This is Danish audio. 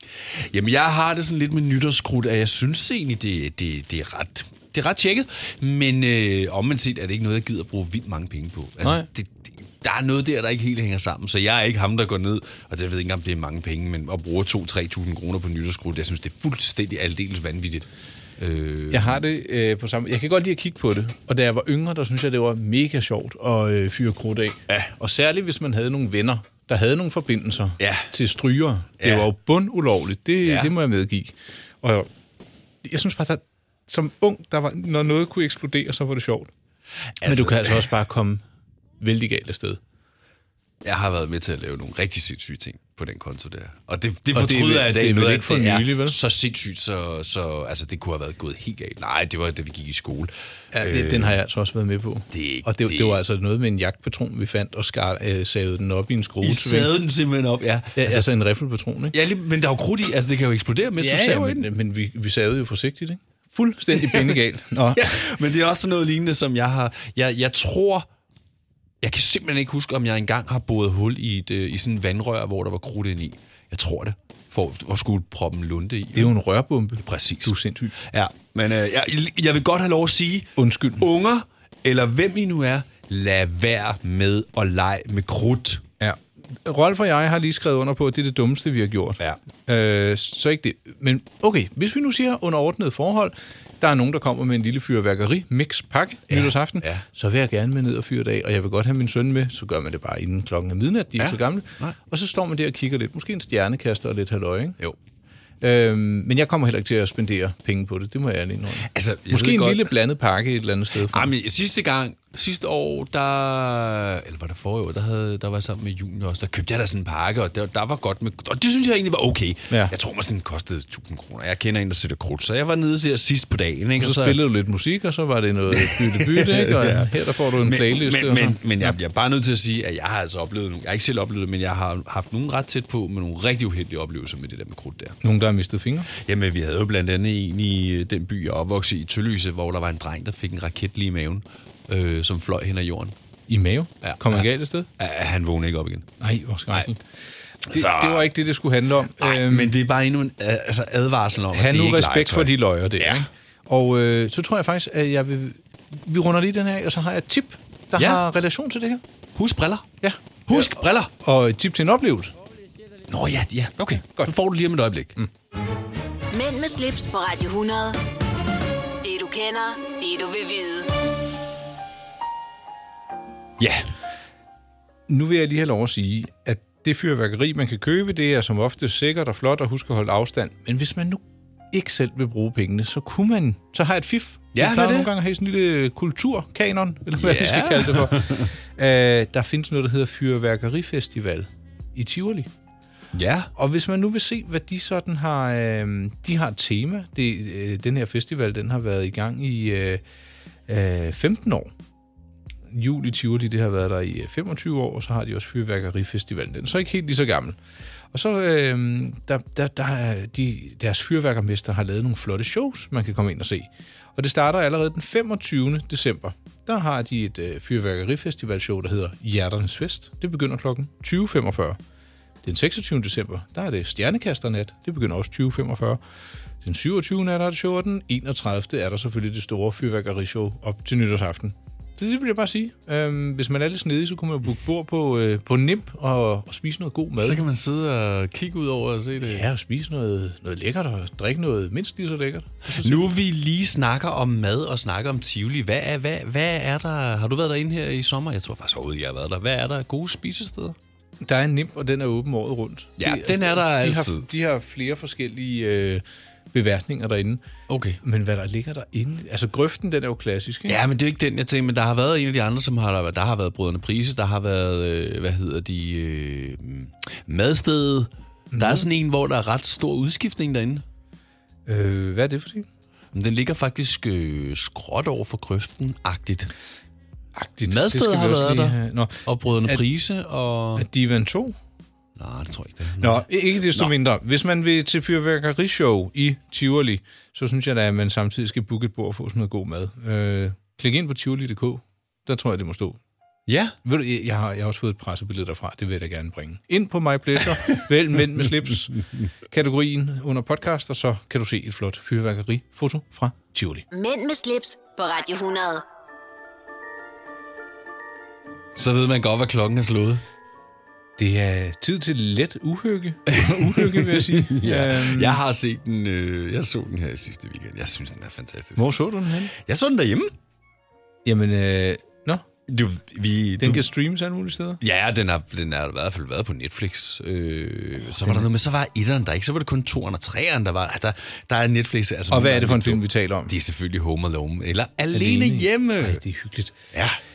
Jamen, jeg har det sådan lidt med nytårskrudt, at jeg synes egentlig, det, det, det er ret... Det er ret tjekket, men øh, omvendt set er det ikke noget, jeg gider at bruge vildt mange penge på. Altså, Nej. Det, det, der er noget der, der ikke helt hænger sammen, så jeg er ikke ham, der går ned, og det ved jeg ikke, om det er mange penge, men at bruge 2-3.000 kroner på nytårskrudt, jeg synes, det er fuldstændig aldeles vanvittigt. Øh, Jeg har det øh, på samme Jeg kan godt lide at kigge på det. Og da jeg var yngre, der synes jeg, det var mega sjovt at øh, fyre krudt af. Ja. Og særligt, hvis man havde nogle venner, der havde nogle forbindelser Ja. til stryger. Det Ja. var jo bundulovligt. Det, Ja. ja. det må jeg medgive. Og jeg synes bare, der, som ung, der var, når noget kunne eksplodere, så var det sjovt. Altså, Men du kan altså også bare komme vældig galt afsted. Jeg har været med til at lave nogle rigtig sindssyge ting på den konto der. Og det, det Og det er fortryder vel- jeg i dag. det er vel noget af, ikke for det er nylig, vel? Så sindssygt, så, så altså, det kunne have været gået helt galt. Nej, det var, da vi gik i skole. Ja, det, øh, den har jeg altså også været med på. det er ikke- og det, det det, er det var ikke- altså noget med en jagtpatron, vi fandt og skar, øh, savede den op i en I skruesving. sad den simpelthen op, ja. Ja, altså, altså en riffelpatron, ikke? ja lige, men der er jo krudt i, altså det kan jo eksplodere, mens du saver i den. men, men vi, vi savede jo forsigtigt, ikke? Fuldstændig bindegalt. Nå. Ja, men det er også sådan noget lignende, som jeg har... Jeg, jeg tror... Jeg kan simpelthen ikke huske, om jeg engang har boret hul i, et, øh, i sådan en vandrør, hvor der var krudt ind i. Jeg tror det. For at skulle proppen lunde i. Det er jo en rørbombe. Præcis. Du er sindssyg. Ja, men øh, jeg, jeg vil godt have lov at sige... Undskyld. Unger, eller hvem I nu er, lad være med at lege med krudt. Ja. Rolf og jeg har lige skrevet under på, at det er det dummeste, vi har gjort. Ja. Øh, så ikke det. Men okay, hvis vi nu siger under ordnet forhold, der er nogen, der kommer med en lille fyrværkeri, mix pakke, ja. nytårsaften, ja. ja. så vil jeg gerne med ned og fyre det af, og jeg vil godt have min søn med, så gør man det bare inden klokken er midnat, de er ja. så gamle. Nej. Og så står man der og kigger lidt, måske en stjernekaster og lidt halløj, ikke? Jo. Øhm, men jeg kommer heller ikke til at spendere penge på det, det må jeg ærligt indrømme. Altså, jeg Måske ved en godt- godt. lille blandet pakke et eller andet sted. fra. Ej, men sidste gang, sidste år, der, eller var det forrige år, der, havde, der var jeg sammen med Junior også, der købte jeg da sådan en pakke, og der, der var godt med, og det synes jeg egentlig var okay. Ja. Ja. Jeg tror mig sådan, den kostede 1000 kroner. Jeg kender en, der sætter krudt, så jeg var nede til sidst på dagen, ikke? Så spillede du lidt musik, og så var det noget bytte-bytte, ikke? Og her der får du en men, playlist. men, og så- men, men jeg, jeg er bare nødt til at sige, at jeg har altså oplevet nogle, jeg har ikke selv oplevet det, men jeg har haft nogle ret tæt på med nogle rigtig uheldige oplevelser med det der med krudt der. Nogen, der har mistet fingre? Jamen, vi havde jo blandt andet en i øh, den by, jeg opvoksede i, Tølløse, hvor der var en dreng, der fik en raket lige i maven, øh, som fløj hen ad jorden. I mave? Ja, Ja, Kom man ja. galt et sted? Ah, Han vågnede ikke op igen. Nej, hvor skrækkeligt. Det, Så- det var ikke det, det skulle handle om. Ej, men det er bare endnu en øh, altså advarsel om, Han at det nu er ikke respekt legetøj. for de løjer der. Ja. Ikke? Og øh, så tror jeg faktisk, at jeg vil... Vi runder lige den her, af, og så har jeg et tip, der Ja. ja. har relation til det her. Husk briller. Ja. Husk ja. briller. Og et tip til en oplevelse. Nå ja, ja. Okay, godt. Den får du lige om et øjeblik. Mm. Mænd med slips på Radio 100. Det du kender, det du vil vide. Ja. Nu vil jeg lige have lov at sige, at det fyrværkeri, man kan købe, det er som ofte sikkert og flot, og husk at holde afstand. Men hvis man nu ikke selv vil bruge pengene, så kunne man... Så har jeg et fif. Vi Ja, hvad er plejer det? nogle gange at have sådan en lille kulturkanon, eller hvad Ja. yeah. vi skal kalde det for. øh, der findes noget, der hedder Fyrværkerifestival i Tivoli. Ja. Og hvis man nu vil se, hvad de sådan har... Øh, de har et tema. Det, øh, den her festival, den har været i gang i øh, øh, 15 år. Jul i Tivoli, det har været der i øh, 25 år, og så har de også Fyrværkerifestivalen. Den er så ikke helt lige så gammel. Og så øh, der, der, der, er de, deres fyrværkermester har lavet nogle flotte shows, man kan komme ind og se. Og det starter allerede den 25. december. Der har de et øh, fyrværkerifestivalshow, der hedder Hjerternes Fest. Det begynder kl. 20.45. Den 26. december, der er det Stjernekasternat. Det begynder også 20.45. Den 27. er der et show, og den 31. er der selvfølgelig det store fyrværkerishow op til nytårsaften. Så det vil jeg bare sige. Øhm, hvis man er lidt snedig, så kunne man jo booke bord på, øh, på NIMP og, og spise noget god mad. man sidde og kigge ud over og se det. Øh, Ja, og spise noget, noget lækkert og drikke noget mindst lige så lækkert. Nu vi lige snakker om mad og snakker om Tivoli. Hvad er, hvad, hvad er der? Har du været derinde her i sommer? Jeg tror faktisk overhovedet, jeg har været der. Hvad er der af gode spisesteder? Der er en nimp, og den er åben året rundt. Ja, den er der de altid. Har, de har flere forskellige øh, beværtninger derinde. Okay. Men hvad der ligger derinde... Altså, grøften, den er jo klassisk, ikke? Ja, men det er jo ikke den, jeg tænker, men der har været en af de andre, som har, der, der har været Brødrene Prise, der har været, øh, hvad hedder de, øh, Madstedet. Mm. Der er sådan en, hvor der er ret stor udskiftning derinde. Øh, hvad er det for det? Men Den ligger faktisk øh, skråt over for grøften-agtigt. Agtigt. Madstedet har været der. Have. Nå, Og Brødrene Er- Prise og... er Divan 2? Nej, det tror jeg ikke, det er. Nå, ikke desto Nå. Nå. mindre. Hvis man vil til fyrværkerishow i Tivoli, så synes jeg da, at man samtidig skal booke et bord og få sådan noget god mad. Øh, klik ind på tivoli.dk. Der tror jeg, det må stå. Ja, Ved du, jeg- jeg har, jeg har også fået et pressebillede derfra, det vil jeg da gerne bringe. Ind på My Pleasure, vælg Mænd med slips, kategorien under podcast, og så kan du se et flot fyrværkeri-foto fra Tivoli. Mænd med slips på Radio 100. så ved man godt, hvad klokken er slået. Det er tid til let uhygge, uhygge vil jeg sige. Ja. Øhm, Jeg har set den, øh, jeg så den her i sidste weekend. Jeg synes, den er fantastisk. Hvor så du den henne? Jeg så den derhjemme. Jamen, øh, nå, Du, vi, Den du, kan streames alle mulige steder. Ja, den har, den har i hvert fald været på Netflix. Øh, så var der noget, men så var etteren der ikke. Så var det kun toeren og treeren, der var. Der, der er Netflix. Altså, Og hvad er det for en lidt film, dum. vi taler om? Det er selvfølgelig Home Alone. Eller Alene, Hjemme. Ej, det er hyggeligt. Ja,